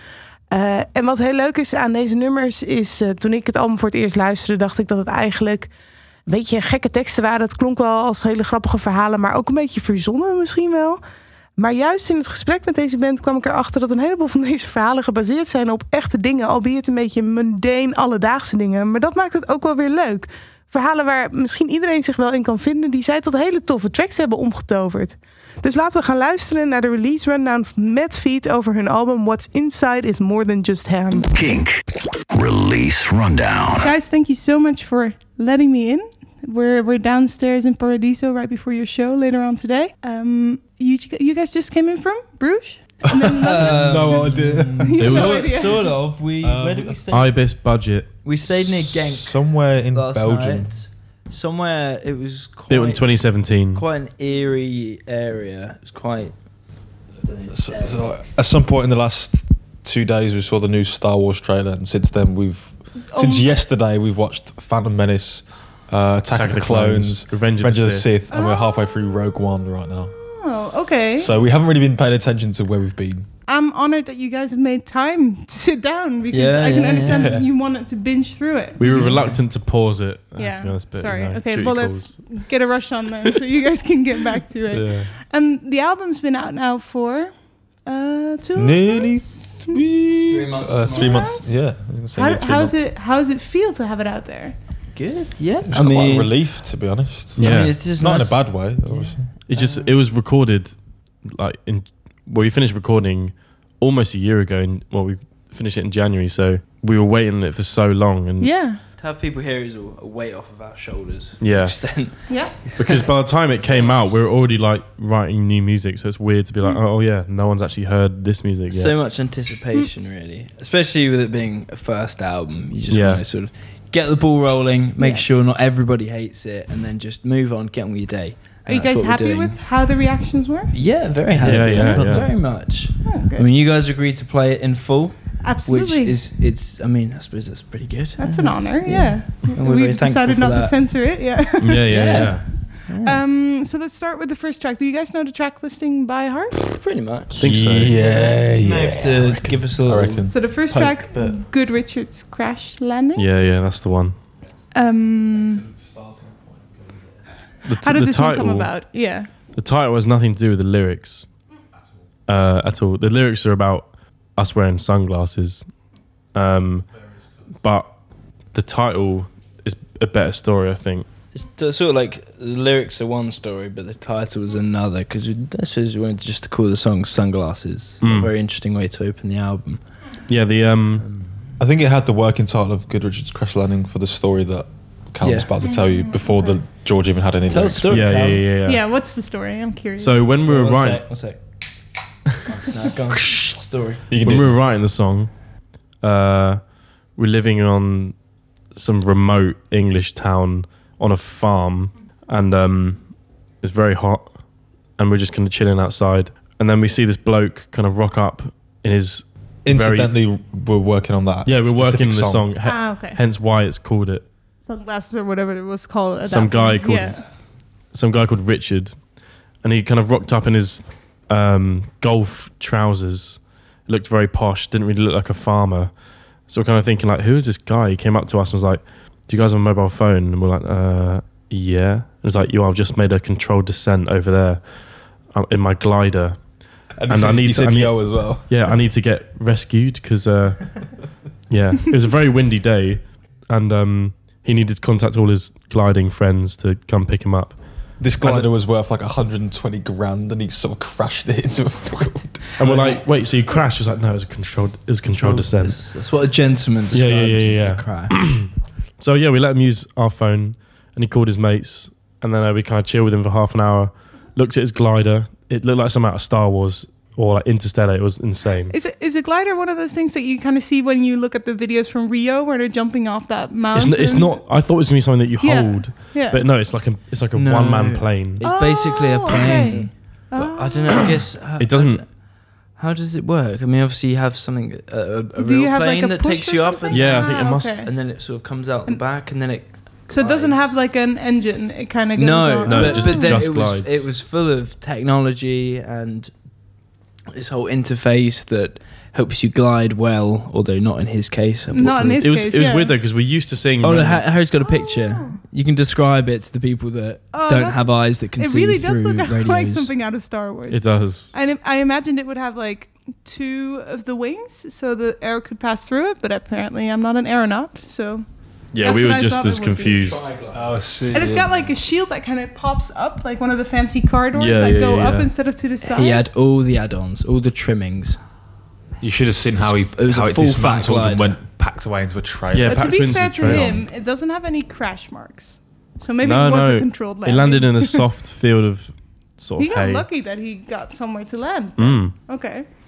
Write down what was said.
Uh, en wat heel leuk is aan deze nummers is... Uh, toen ik het album voor het eerst luisterde... dacht ik dat het eigenlijk een beetje gekke teksten waren. Het klonk wel als hele grappige verhalen... maar ook een beetje verzonnen misschien wel. Maar juist in het gesprek met deze band kwam ik erachter... dat een heleboel van deze verhalen gebaseerd zijn op echte dingen... albeit een beetje mundane, alledaagse dingen. Maar dat maakt het ook wel weer leuk. Verhalen waar misschien iedereen zich wel in kan vinden... die zij tot hele toffe tracks hebben omgetoverd. Dus laten we gaan luisteren naar de release rundown met Feet over hun album What's Inside is More Than Just Ham. Kink. Release Rundown. Guys, thank you so much for letting me in. We're, we're downstairs in Paradiso right before your show later on today. Um, you, you guys just came in from Bruges? Um, no idea. It No was idea. sort of. We where did we stay? Ibis budget. we stayed near Genk Somewhere in last Belgium. night. Somewhere it was quite Built in 2017. quite an eerie area. It was quite. Know, So, so at some point in the last two days, we saw the new Star Wars trailer, and since then, we've since Oh. yesterday we've watched Phantom Menace, uh, Attack, of the Clones, Revenge, Revenge of of the the Sith. Sith, and we're halfway through Rogue One right now. Oh, okay. So we haven't really been paying attention to where we've been. I'm honored that you guys have made time to sit down because Yeah, I can yeah, understand yeah. that you wanted to binge through it. We were reluctant to pause it. Yeah, to be honest, but sorry. you know, Okay, duty well, calls. let's get a rush on then so you guys can get back to it. Yeah. Um, the album's been out now for uh, two Nearly months? Three months. Uh, three months? months. Yeah. I was gonna How, nearly three how's months. it? How's it feel to have it out there? Good. Yeah. It's I quite mean, a relief, to be honest. I Yeah. mean, it's just Not in a bad way, obviously. It just it was recorded like in well we finished recording almost a year ago and well we finished it in January so we were waiting on it for so long and Yeah, To have people here is a a weight off of our shoulders. Yeah. extent. yeah. because by the time it came out we were already like writing new music so it's weird to be like mm. oh yeah no one's actually heard this music yet. So much anticipation, really, especially with it being a first album. You just Yeah. want to sort of get the ball rolling, make Yeah. sure not everybody hates it, and then just move on, get on with your day. Are you guys happy with how the reactions were? Yeah, very happy. Yeah, yeah, yeah. very much. Oh. I mean, you guys agreed to play it in full, Absolutely. which is it's. I mean, I suppose that's pretty good. That's an honor. Yeah, And we're very we've decided for not to censor it. Yeah. yeah yeah yeah, Yeah. Yeah. Um, so let's start with the first track. Do you guys know the track listing by heart? pretty much. I think so. Yeah, yeah. may have to give us a little. reckon. So the first Poke, track, but- Good Richard's Crash Landing. yeah yeah that's the one Um, the, t- how did the this one come about? Yeah. The title has nothing to do with the lyrics uh, at all. The lyrics are about us wearing sunglasses, um, but the title is a better story, I think. It's sort of like the lyrics are one story, but the title is another. Because that's just we wanted just to call the song "Sunglasses." Mm. A very interesting way to open the album. Yeah, the um, I think it had the working title of Good Richard's Crash Landing for the story that Callum was Yeah. about to tell you before the George even had any Tell the lyrics. story. yeah, yeah, Callum. yeah, yeah, yeah, What's the story? I'm curious. So when we were One writing, sec, one sec. no. Story. You can when we were writing the song, uh, we're living on some remote English town on a farm, and um, it's very hot, and we're just kind of chilling outside, and then we see this bloke kind of rock up in his Incidentally, we're working on that. yeah, we're working specific the song, he- ah, okay. hence why it's called it. Sunglasses or whatever it was called. at Some that guy point. called- Yeah. Some guy called Richard, and he kind of rocked up in his um, golf trousers. Looked very posh. Didn't really look like a farmer. So we're kind of thinking like, who is this guy? He came up to us and was like, "Do you guys have a mobile phone?" And we're like, "Uh, yeah." And it's like, "Yo, I've just made a controlled descent over there um, in my glider." And, And he I need to- said I need- yo as well. yeah, I need to get rescued because, uh, yeah, it was a very windy day, and um, he needed to contact all his gliding friends to come pick him up. This glider was worth like 120 grand, and he sort of crashed it into a field. And we're like, "Wait, so you crashed?" He was like, "No, it was a controlled, it was a controlled descent." That's, what a gentleman describes yeah, yeah, yeah, yeah. a crash. So yeah, we let him use our phone, and he called his mates, and then uh, we kind of chilled with him for half an hour. Looked at his glider; it looked like some out of Star Wars or like Interstellar. It was insane. Is it is a glider one of those things that you kind of see when you look at the videos from Rio where they're jumping off that It's, mountain? n- it's not. I thought it was gonna be something that you Yeah. hold, Yeah. but no, it's like a it's like a No. one man plane. It's basically a Oh, plane. okay. But I don't know. I guess how, It doesn't. How does it work? I mean, obviously you have something a, a, a Do you real have, like, plane a that takes you up, something? and, Yeah, I think it Ah, must- okay. and then it sort of comes out the And- back, and then it. So it doesn't have like an engine. It kind of goes No, on. No, but, just- but then just it was glides. it was full of technology and this whole interface that helps you glide well, although not in his case. Not in his It was case, it was yeah. weird though because we're used to seeing. Oh, men- Harry's got a picture. Oh. You can describe it to the people that Oh, don't have eyes that can see. It see really does through look radios. like something out of Star Wars. it does. And it, I imagined it would have like two of the wings so the air could pass through it, but apparently I'm not an aeronaut. So Yeah, That's we were I just as it would be. confused. Oh, shit. and it's got like a shield that kind of pops up, like one of the fancy car doors Yeah, that yeah, go yeah, up instead of to the side. He had all the add-ons, all the trimmings. You should have seen how he It was how a it full fat dismantled and went packed away into a trailer. Yeah, but to packed be into fair to trail. him, it doesn't have any crash marks. So maybe No, it was no, a controlled He landing. landed in a soft field of sort of He of got hay. lucky that he got somewhere to land. Mm. Okay.